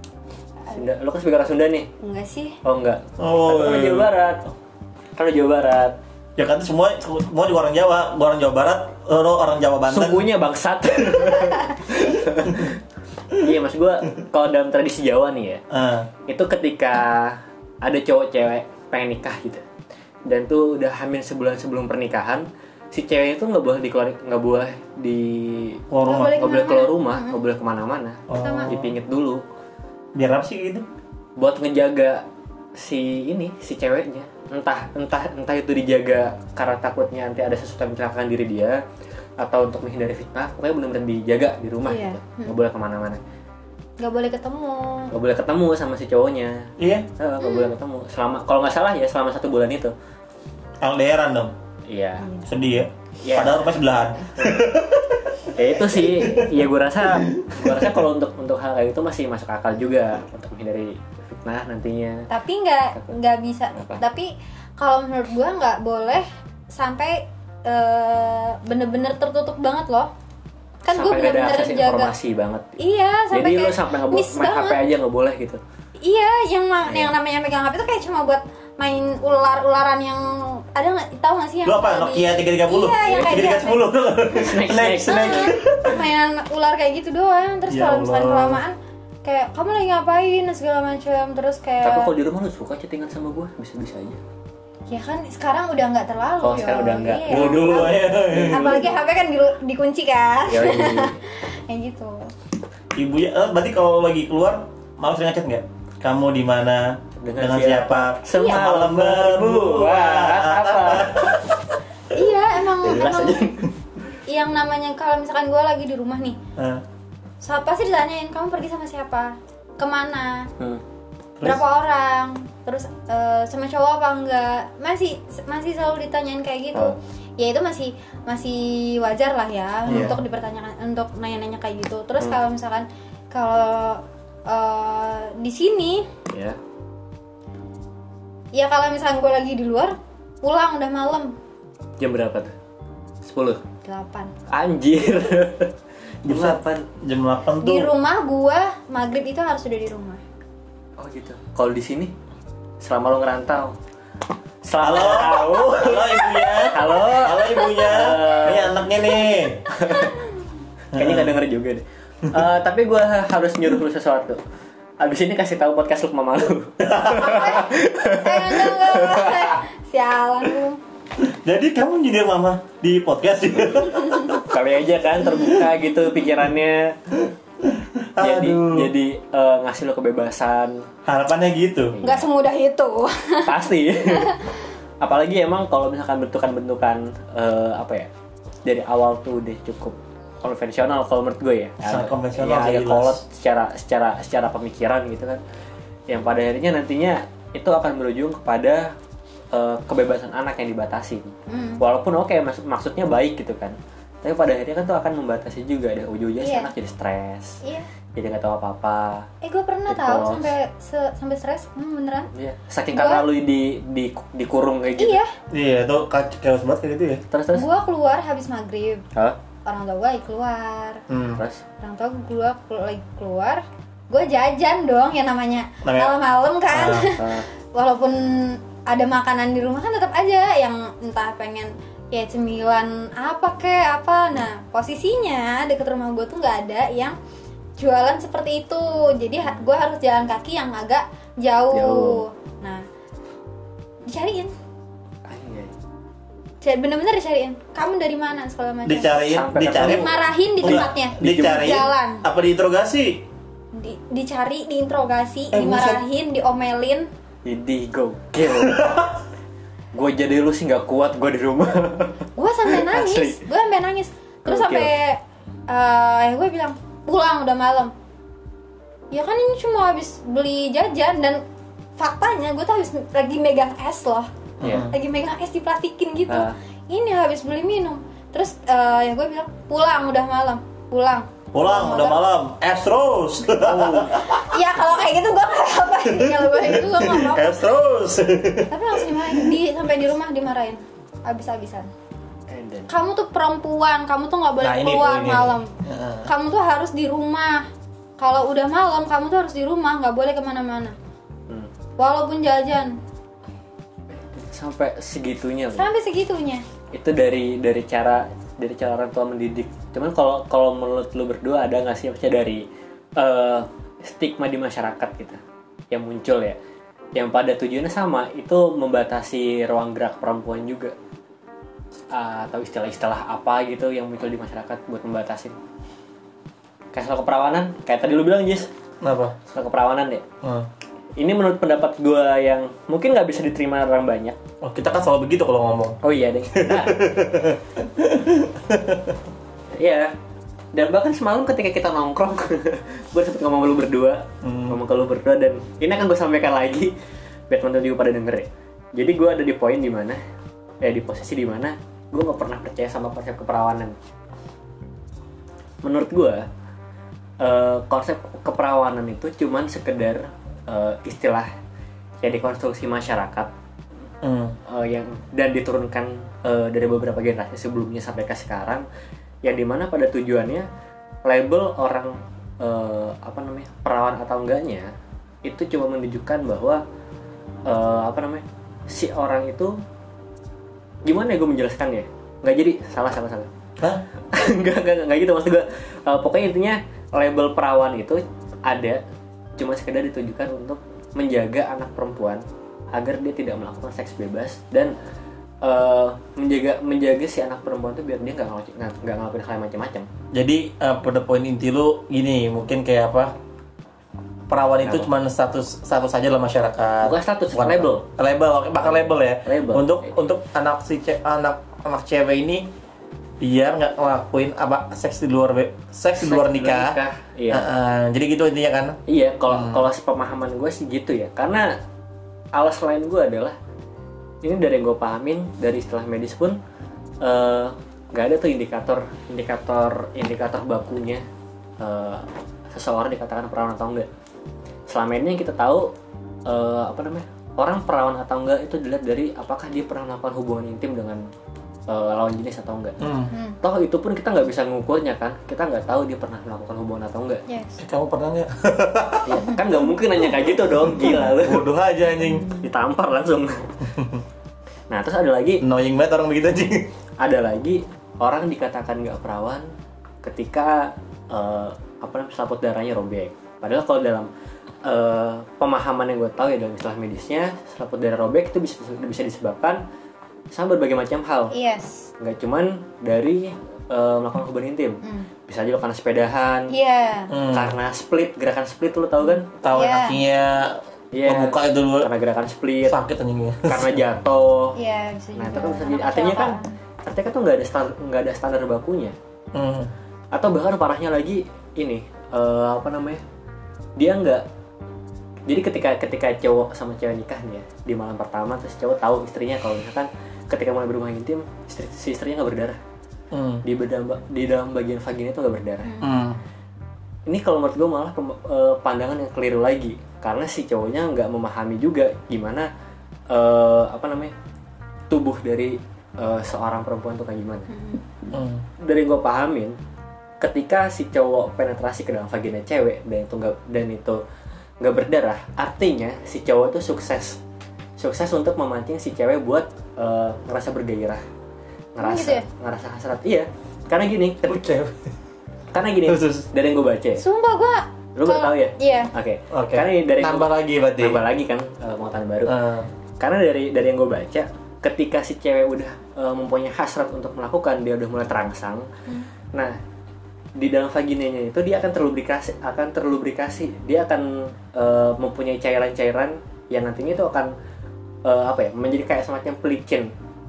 Sunda. Lu kan sebagai orang Sunda nih. enggak sih Oh enggak. Oh, Kan lu iya. Jawa Barat. Kalau Jawa Barat. Ya kan semua semua juga orang Jawa, gua orang Jawa Barat, lo orang Jawa Banten. Sukunya bangsat. iya, Mas gua kalau dalam tradisi Jawa nih ya. Ah. itu ketika ada cowok cewek pengen nikah gitu dan tuh udah hamil sebulan sebelum pernikahan si ceweknya tuh nggak boleh dikeluar nggak boleh di Keluar rumah. Nggak boleh nggak boleh kemana-mana. Oh. keluar rumah nggak boleh kemana-mana Sama. dipingit dulu Biar apa sih gitu? buat ngejaga si ini si ceweknya entah entah entah itu dijaga karena takutnya nanti ada sesuatu yang mencelakaan diri dia atau untuk menghindari fitnah pokoknya benar-benar dijaga di rumah Iya. gitu nggak boleh kemana-mana nggak boleh ketemu nggak boleh ketemu sama si cowoknya Iya, Eh, nggak boleh ketemu selama kalau nggak salah ya selama satu bulan itu LDRan dong. iya Sedih ya. Iya. Padahal rumah sebelahan. ya itu sih ya gue rasa gue rasa kalau untuk untuk hal kayak itu masih masuk akal juga untuk menghindari fitnah nantinya tapi nggak nggak bisa Apa? tapi kalau menurut gue nggak boleh sampai eh, bener-bener tertutup banget loh kan gue sampai nggak ada bener-bener akses jaga informasi banget iya sampai jadi lu kayak sampai nggak boleh miss main banget. HP aja nggak boleh gitu Iya, yang ma- yang namanya megang HP itu kayak cuma buat main ular-ularan yang ada nggak tahu nggak sih yang Lu kayak di- apa? Nokia 3310? Iya, yang kayak di HP. 3310. Snake, Snake, snake. Ah, mainan ular kayak gitu doang. Terus Ya kalau misalkan Allah. kelamaan kayak kamu lagi ngapain dan segala macam terus kayak tapi kalau di rumah lu suka chattingan sama gue bisa bisa aja ya kan sekarang udah nggak terlalu Kalau yo. sekarang udah nggak. eh. Iya. Dulu dulu aja. apalagi HP kan di- dikunci kan ya ini kayak gitu Ibu ya, eh, berarti kalau lagi keluar malah sering ngechat nggak? Kamu di mana? Dengan dengan, siapa? siapa? Semalam berbuat apa? iya emang Ya, jelas emang aja. yang namanya kalau misalkan gue lagi di rumah nih Eh, so, pasti ditanyain kamu pergi sama siapa kemana Hmm. berapa orang terus eh, sama cowok apa enggak masih masih selalu ditanyain kayak gitu Oh. ya itu masih masih wajar lah ya Iya. Hmm. untuk dipertanyakan untuk nanya-nanya kayak gitu terus kalau misalkan kalau eh, di sini Ya. ya kalau misalkan gue lagi di luar pulang udah malam Jam berapa tuh? 10. 8 Anjir. Jam Buset. 8. jam 8 di tuh rumah gue maghrib itu harus udah di rumah Oh gitu. Kalau di sini selama lo ngerantau. Selama Halo. tahu. Halo ibunya. Halo. Eh. Halo ibunya. Ini anaknya nih. Kayaknya nggak denger juga deh. Eh, tapi gue harus nyuruh lu sesuatu. Abis ini kasih tahu podcast lu ke mama lu. eh enggak enggak, enggak. sialan lu Jadi kamu nyindir mama di podcast. Kali aja kan terbuka gitu pikirannya. Jadi Aduh. jadi eh, ngasih lo kebebasan Harapannya gitu. nggak semudah itu pasti. Apalagi emang kalau misalkan bentukan-bentukan eh, apa ya dari awal tuh udah cukup konvensional kalau menurut gue ya. Sangat Ada- konvensional ya, sih, agak jelas. kolot secara secara secara pemikiran gitu kan. Yang pada akhirnya nantinya itu akan berujung kepada eh, kebebasan anak yang dibatasi. Walaupun oke mas- maksudnya baik gitu kan. Tapi pada akhirnya kan tuh akan membatasi juga ada ujung-ujungnya si Iya. anak jadi stres. iya Jadi nggak tahu apa-apa. Eh gue pernah Gitu. tahu sampai se- sampai stres, hmm, beneran? Iya, saking karena lu di di dikurung kayak gitu. Iya, Iya, itu kac- chaos banget kayak gitu ya. Terus terus. gue Iya, keluar habis maghrib, Hah? orang tua gue lagi keluar, Hmm. Terus. orang tua gue lagi keluar, gue jajan dong yang namanya Namanya- malam-malam kan, Ah, walaupun ada makanan di rumah kan tetap aja yang entah pengen ya cemilan apa kek apa, nah posisinya deket rumah gue tuh nggak ada yang jualan seperti itu, jadi gue harus jalan kaki yang agak Jauh. jauh. nah dicariin anjay. Cari bener-bener dicariin. Kamu dari mana segala macam. Dicariin, Sampai dicariin. ketemu. Marahin di Enggak, tempatnya. Dicariin. Jalan. Apa diinterogasi? Di- dicari, diinterogasi, Eh, buset. dimarahin, diomelin. Jadi go kill. gue jadi lu sih nggak kuat gue di rumah. Gue sampai nangis. Asli. Gue sampai nangis. Terus Gokil. sampai eh gue bilang pulang udah malam. Ya kan ini cuma habis beli jajan dan faktanya gue tuh habis lagi megang es loh. Iya. Lagi megang es diplastikin gitu. Ah. Ini habis beli minum. Terus eh, ya gue bilang pulang udah malam. Pulang. Pulang udah malam. Es terus. Oh. ya kalau kayak gitu gue nggak apa-apa sih kalau gue kayak gitu gue nggak apa-apa Es terus. tapi langsung dimarahin di sampai di rumah dimarahin abis-abisan And then. kamu tuh perempuan kamu tuh nggak boleh Nah, ini keluar poinnya nih. malam Heeh. kamu tuh harus di rumah kalau udah malam kamu tuh harus di rumah nggak boleh kemana-mana Hmm. walaupun jajan Sampai segitunya lu. sampai segitunya Itu dari dari cara dari cara orang tua mendidik. Cuman kalau kalau menurut lu berdua ada nggak sih maksudnya dari eh, stigma di masyarakat gitu yang muncul ya yang pada tujuannya sama itu membatasi ruang gerak perempuan juga Ah, atau istilah-istilah apa gitu yang muncul di masyarakat buat membatasi kayak soal keperawanan kayak tadi lu bilang Jis Kenapa? soal keperawanan ya Hmm. ini menurut pendapat gua yang mungkin nggak bisa diterima orang banyak Oh, kita kan selalu begitu kalau ngomong. oh iya deh Nah. iya dan bahkan semalam ketika kita nongkrong gue sempet ngomong ke lu berdua ngomong ke lu berdua dan ini akan gue sampaikan lagi biar teman-teman juga pada denger ya jadi gue ada di poin di mana eh di posisi di mana gue nggak pernah percaya sama konsep keperawanan menurut gue konsep keperawanan itu cuman sekedar eh, istilah yang dikonstruksi masyarakat Hmm. eh, yang dan diturunkan eh, dari beberapa generasi sebelumnya sampai ke sekarang yang dimana pada tujuannya label orang eh, apa namanya perawan atau enggaknya itu cuma menunjukkan bahwa eh, apa namanya si orang itu gimana ya gue menjelaskannya nggak jadi salah salah salah Hah? nggak nggak nggak gitu maksud gue eh, pokoknya intinya label perawan itu ada cuma sekedar ditujukan untuk menjaga anak perempuan agar dia tidak melakukan seks bebas dan eh, menjaga menjaga si anak perempuan itu biar dia nggak ngelakuin nggak ngelakuin hal yang macam-macam Jadi eh, pada poin inti lu gini, mungkin kayak apa? perawan itu Kenapa? cuma status status saja dalam masyarakat. Bukan status, label. apa. Label, oke, bakal label ya. Label. Untuk Oke. untuk anak si ce- anak anak cewek ini biar nggak ngelakuin apa seks di luar be- seks di Seks luar di luar nikah. nikah, iya. Heeh, jadi gitu intinya kan. Iya, kalau kalau sepemahaman gue sih gitu ya. Karena alas lain gue adalah ini dari yang gue pahamin dari istilah medis pun eh, nggak ada tuh indikator indikator indikator bakunya eh, seseorang dikatakan perawan atau enggak. Selama ini yang kita tahu eh, apa namanya orang perawan atau enggak itu dilihat dari apakah dia pernah melakukan hubungan intim dengan eh, lawan jenis atau enggak. Hmm. Toh itu pun kita nggak bisa mengukurnya kan, kita nggak tahu dia pernah melakukan hubungan atau enggak. Yes. Eh, Kamu pernah nggak? Iya, kan nggak mungkin nanya kayak gitu dong, gila lu. Bodoh aja anjing. Ditampar langsung. Nah, terus ada lagi, Annoying banget orang begitu anjing. ada lagi orang dikatakan nggak perawan ketika eh, apa namanya selaput darahnya robek. Padahal kalau dalam eh, pemahaman yang gue tahu ya dalam istilah medisnya, selaput darah robek itu bisa bisa disebabkan sama berbagai macam hal. Yes. Nggak cuman dari eh, melakukan hubungan intim. Hmm. Bisa aja lo karena sepedahan, Iya. Hmm. karena split, gerakan split lo tau kan? Tahu Iya. kakinya Iya. membuka itu dulu. Karena gerakan split, Sakit ya. anjingnya. karena jatuh. Iya, bisa juga. Nah itu kan bisa jadi- Anak artinya kan kecelakaan. artinya kan tuh nggak ada standar nggak ada standar bakunya Hmm. atau bahkan parahnya lagi ini eh, apa namanya dia nggak jadi ketika ketika cowok sama cewek nikah nih ya di malam pertama terus cowok tahu istrinya kalau misalkan ketika mulai berhubungan intim istri, si istrinya nggak berdarah Hmm. di bedam, di dalam bagian vagina itu nggak berdarah Hmm. ini kalau menurut gue malah pem- eh, pandangan yang keliru lagi karena si cowoknya nggak memahami juga gimana eh, apa namanya tubuh dari eh, seorang perempuan itu kayak gimana Hmm. dari gue pahamin ketika si cowok penetrasi ke dalam vagina cewek dan itu nggak dan itu nggak berdarah artinya si cowok itu sukses sukses untuk memancing si cewek buat eh, ngerasa bergairah ngerasa gitu ya? ngerasa hasrat iya karena gini ketika- Oke. karena gini Terus, Iya, terus. dari yang gue baca ya. Sumpah gua Lu baru kalau- tahu ya? Iya. Oke. Oke. Karena Kan ini dari Tambah lagi berarti. tambah lagi kan eh, pengetahuan baru. Eh, Karena dari dari yang gue baca, ketika si cewek udah eh, mempunyai hasrat untuk melakukan, dia udah mulai terangsang. Nah, di dalam vaginanya itu dia akan terlubrikasi, akan terlubrikasi. Dia akan eh, mempunyai cairan-cairan yang nantinya itu akan eh, apa ya? Menjadi kayak semacam pelicin